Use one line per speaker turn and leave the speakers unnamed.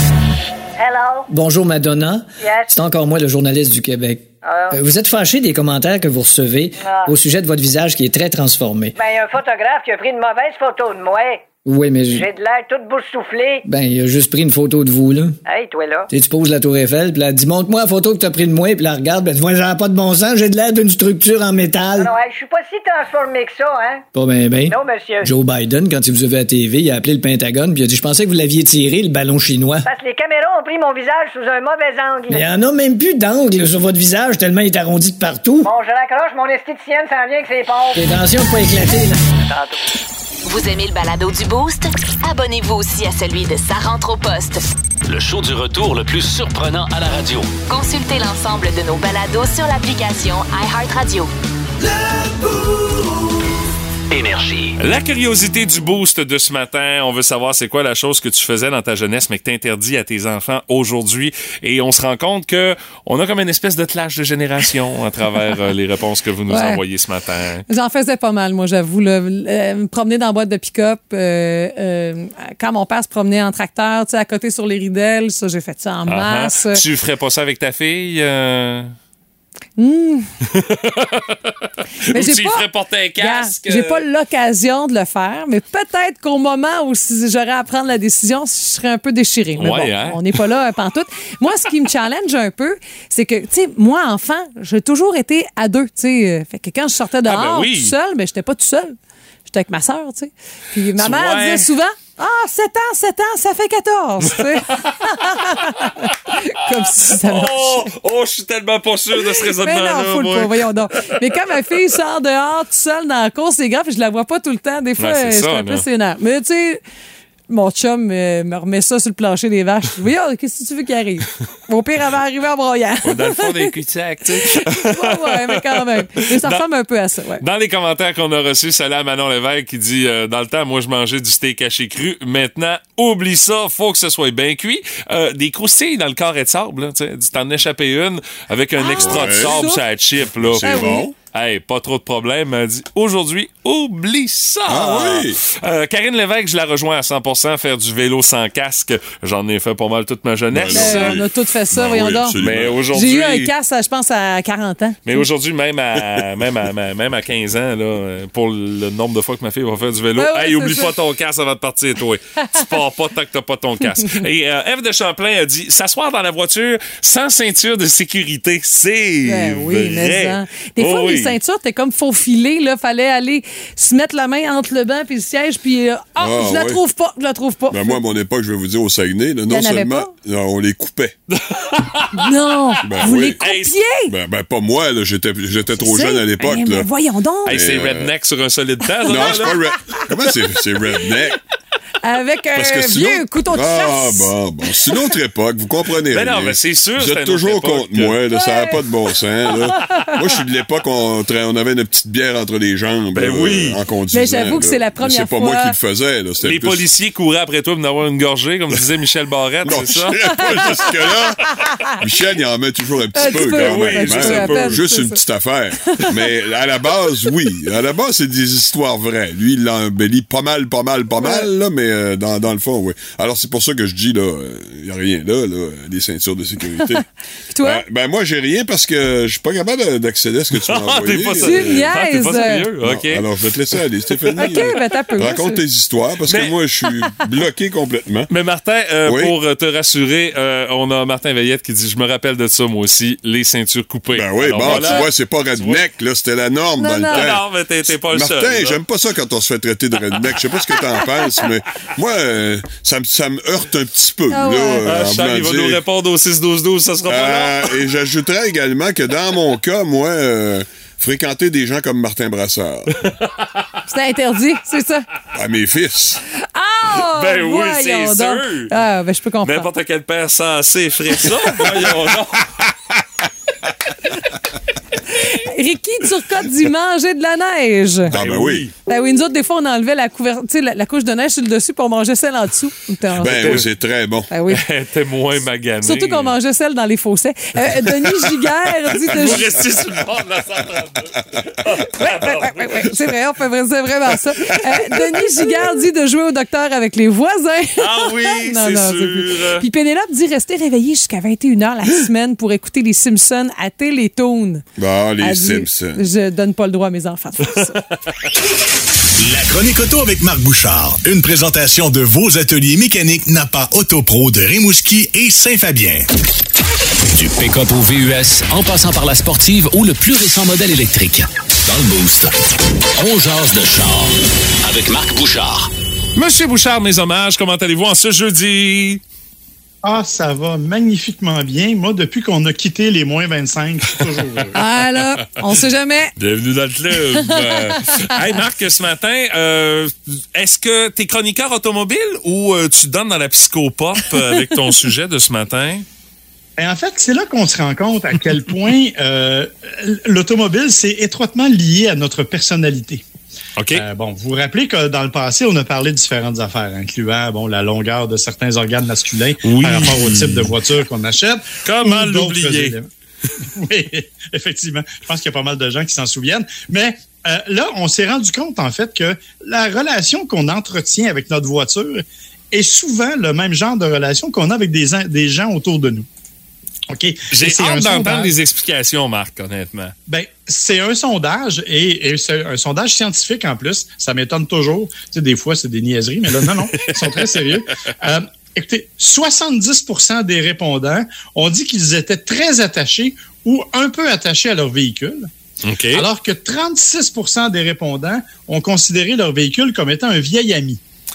Hello.
Bonjour Madonna.
Yes.
C'est encore moi le journaliste du Québec.
Ah.
Euh, Vous êtes fâché des commentaires que vous recevez
Ah.
au sujet de votre visage qui est très transformé.
Ben, il y a un photographe qui a pris une mauvaise photo de moi.
Oui, mais j-
J'ai de l'air toute boursouflée.
ben il a juste pris une photo de vous là.
Hey, toi là.
Tu sais, tu poses la tour Eiffel, puis là, elle dit montre-moi la photo que t'as pris de moi, puis la regarde, ben tu vois, j'en ai pas de bon sens, j'ai de l'air d'une structure en métal.
Ah Non, hey, je suis pas si transformée que ça, hein.
Pas ben ben.
Non, monsieur.
Joe Biden, quand il vous a vu à la TV, il a appelé le Pentagone, puis il a dit je pensais que vous l'aviez tiré le ballon chinois.
Parce que les caméras ont pris mon visage sous un mauvais angle.
Mais il y en a même plus d'angle sur votre visage tellement il est arrondi de partout.
Bon, je raccroche, mon esthéticienne s'en vient avec ses pompes.
Fais Attention de pas éclater là.
Vous aimez le balado du Boost? Abonnez-vous aussi à celui de Sa rentre au poste.
Le show du retour le plus surprenant à la radio.
Consultez l'ensemble de nos balados sur l'application iHeartRadio.
Énergie.
La curiosité du boost de ce matin, on veut savoir c'est quoi la chose que tu faisais dans ta jeunesse mais que t'interdis à tes enfants aujourd'hui et on se rend compte que on a comme une espèce de clash de génération à travers euh, les réponses que vous nous
Ouais.
envoyez ce matin.
J'en faisais pas mal, moi, j'avoue. là. Euh, me promener dans la boîte de pick-up, euh, euh, quand mon père se promenait en tracteur, tu sais, à côté sur les ridelles, ça, j'ai fait ça en
Ah, ah.
masse.
Tu ferais pas ça avec ta fille euh,
Hmm.
ou
Mais j'ai
tu lui
pas-
ferais porter un
Regarde,
casque
J'ai
euh,
pas l'occasion de le faire, mais peut-être qu'au moment où si j'aurais à prendre la décision, je serais un peu déchirée. Mais
Ouais,
bon,
hein?
On n'est pas là euh, pantoute. Moi, ce qui me challenge un peu, c'est que, tu sais, moi, enfant, j'ai toujours été à deux. Tu sais, euh, fait que quand je sortais dehors
ben oui.
tout seul, mais j'étais pas tout seul. J'étais avec ma sœur, tu sais. Puis ma
Tu
mère
vois.
disait souvent. Ah, 7 ans, 7 ans, ça fait 14. tu sais. Comme si ça marchait.
Oh, oh, je suis tellement pas sûr de ce
Mais non,
raisonnement-là.
faut le
moi.
pas, voyons donc. Mais quand ma fille sort dehors toute seule dans la course, c'est grave, je la vois pas tout le temps. Des fois,
Ouais, Ben, c'est
euh, je suis
ça,
un peu
là.
sénère. Mais tu sais, mon chum euh, me remet ça sur le plancher des vaches. Voyons, qu'est-ce que tu veux qu'il arrive? Au pire, elle va arriver en broyant.
Dans le fond des cul-de-sac, tu sais.
ouais, ouais, mais quand même. Mais ça
Dans-
ressemble un peu à ça, ouais.
Dans les commentaires qu'on a reçus, celle-là, Manon Lévesque qui dit euh, Dans le temps, moi, je mangeais du steak haché cru. Maintenant, oublie ça, faut que ce soit bien cuit. Euh, des croustilles dans le carré de sable, là, tu sais. Tu t'en échappais une avec un extra de
Ah, ouais.
sable sur la chip, là.
C'est Ah oui. bon.
Hey, pas trop de problème. Elle dit aujourd'hui, oublie ça.
Ah oui?
Euh, Karine Lévesque, je la rejoins à 100 faire du vélo sans casque. J'en ai fait pas mal toute ma jeunesse.
Ben, on a tout fait ça,
Ben
voyons
oui,
donc.
absolument.
Mais aujourd'hui.
J'ai eu un casse, je pense, à 40 ans.
Mais aujourd'hui, même à, même, à, même à 15 ans, là, euh, pour le nombre de fois que ma fille va faire du vélo,
Ben ouais,
hey,
c'est
oublie
ça.
pas ton casque avant de partir, toi. tu pars pas tant que t'as pas ton casque. Et euh, Ève de Champlain a dit s'asseoir dans la voiture sans ceinture de sécurité, c'est
Ben
vrai.
oui, mais en. Des fois,
Oh
les
oui.
ceintures, t'es comme faufilé, là. Fallait aller se mettre la main entre le banc puis le siège, puis euh, ah,
Ah,
je la
ouais.
trouve pas, je la trouve pas.
Ben moi, à mon époque, je vais vous dire, au Saguenay, là, non
en avait
seulement
pas?
non, on les coupait.
Non,
Ben
vous
oui.
les coupiez!
Hey,
Ben, ben, pas moi, là, j'étais, j'étais trop
C'est-
jeune à l'époque.
Ben, mais
là.
voyons donc,
Hey, c'est
Euh,
redneck sur un solide temps.
Non,
là,
c'est
là.
pas red... Comment c'est, c'est redneck?
avec un
Parce que sinon...
vieux couteau de
ah,
chasse.
bon, bon. C'est une autre époque, vous comprenez
Ben non,
rien.
ben c'est sûr,
Vous
c'est une
êtes toujours
autre époque.
contre moi, là, ça n'a pas de bon sens. Là. moi, je suis de l'époque où on, tra- on avait une petite bière entre les jambes
Ben
là,
oui.
en conduisant.
Mais j'avoue que
là.
c'est la
Mais
première
C'est pas
fois-
moi qui le faisais. Là. C'était
Les
plus-
policiers couraient après toi pour d'avoir une gorgée, comme disait Michel Barrette,
Non,
c'est
je
ça?
dirais pas jusque-là. Michel, il en met toujours un petit
Un
peu,
petit peu,
quand
oui,
même.
juste
hein.
un peu,
Juste
c'est
une
ça.
petite affaire. Mais à la base, oui. À la base, c'est des histoires vraies. Lui, il l'a embelli pas mal, pas mal, pas mal, là, mais euh, dans, dans le fond, oui. Alors, c'est pour ça que je dis, là, il n'y a rien là, là, des ceintures de sécurité.
Puis toi,
Ben, ben, moi, j'ai rien parce que je suis pas capable de- d'accéder à ce que tu m'as
Ah,
envoyé.
t'es pas,
Tu
sérieux. Ah, t'es pas
niaises.
sérieux.
Non,
OK.
Alors, je vais te laisser aller, Stéphanie.
OK, ben, t'as peu.
Raconte tes histoires, parce
Mais-
que moi, je suis bloqué complètement.
Mais Martin, euh,
Oui.
pour euh, te rassurer, euh, on a Martin Veillette qui dit Je me rappelle de ça, moi aussi, les ceintures coupées.
Ben oui,
Alors,
bon,
voilà. Ah,
tu vois, c'est pas redneck, là, c'était la norme
Non,
dans
non.
le temps.
Non, mais t'es- t'es pas le
Martin,
seul. là.
j'aime pas ça quand on se fait traiter de redneck. Je sais pas ce que t'en penses, mais moi, euh, ça me ça me heurte un petit peu.
Ah
là,
ouais.
euh,
Ah,
en
Charles, il
voulant
va
dire.
nous répondre au 6-12-12, ça sera pas long.
Euh, et j'ajouterais également que dans mon cas, moi, euh, fréquenter des gens comme Martin Brassard
c'est interdit, c'est ça?
à mes fils.
Ah!
Ben oui,
voyons
c'est
donc.
sûr.
Ah, ben je peux comprendre.
N'importe quel père sensé ferait ça. Voyons donc.
Ricky Turcotte dit manger de la neige.
Ah, ben oui.
Ben oui, nous autres, des fois, on enlevait la, couver- tu sais, la, la couche de neige sur le dessus, puis on mangeait celle en dessous. Ben
Ben oui, c'est très bon.
Ben oui.
T'es moins magané.
Surtout qu'on mangeait celle dans les fossés. Euh, Denis Giguère dit de
Vous restez sur le bord de la
Ouais, ouais, c'est vrai, on fait vrai- c'est vraiment ça. Euh, Denis Giguère dit de jouer au docteur avec les voisins.
Ah oui, c'est sûr.
Puis Pénélope dit rester réveillé jusqu'à 21h la semaine pour écouter les Simpsons à Télétoon.
Bon, les
Elle dit,
Simpsons.
Je donne pas le droit à mes enfants de faire ça.
La chronique auto avec Marc Bouchard. Une présentation de vos ateliers mécaniques Napa Autopro de Rimouski et Saint-Fabien.
Du pick-up au VUS, en passant par la sportive ou le plus récent modèle électrique. Dans le Boost, on jase de char avec Marc Bouchard.
Monsieur Bouchard, mes hommages, comment allez-vous en ce jeudi?
Ah, ça va magnifiquement bien. Moi, depuis qu'on a quitté les moins 25, je suis toujours heureux.
Ah là, on sait jamais.
Bienvenue dans le club. Euh, hey Marc, ce matin, euh, est-ce que t'es chroniqueur automobile ou euh, tu donnes dans la psychopop euh, avec ton sujet de ce matin?
Et ben, en fait, c'est là qu'on se rend compte à quel point euh, l'automobile, c'est étroitement lié à notre personnalité.
OK.
Euh,
bon, vous vous rappelez que dans le passé, on a parlé de différentes affaires, incluant bon, la longueur de certains organes masculins par rapport au type de voiture qu'on achète.
Comment
ou d'autres
l'oublier?
éléments. oui, effectivement. Je pense qu'il y a pas mal de gens qui s'en souviennent. Mais euh, là, on s'est rendu compte, en fait, que la relation qu'on entretient avec notre voiture est souvent le même genre de relation qu'on a avec des, en- des gens autour de nous. OK? Et
J'ai
c'est un
hâte d'entendre
sondage.
des explications, Marc, honnêtement.
Ben, c'est un sondage et, et c'est un sondage scientifique en plus. Ça m'étonne toujours. Tu sais, des fois, c'est des niaiseries, mais là, non, non, ils sont très sérieux. Euh, écoutez, 70 des répondants ont dit qu'ils étaient très attachés ou un peu attachés à leur véhicule. Alors que 36 des répondants ont considéré leur véhicule comme étant un vieil ami.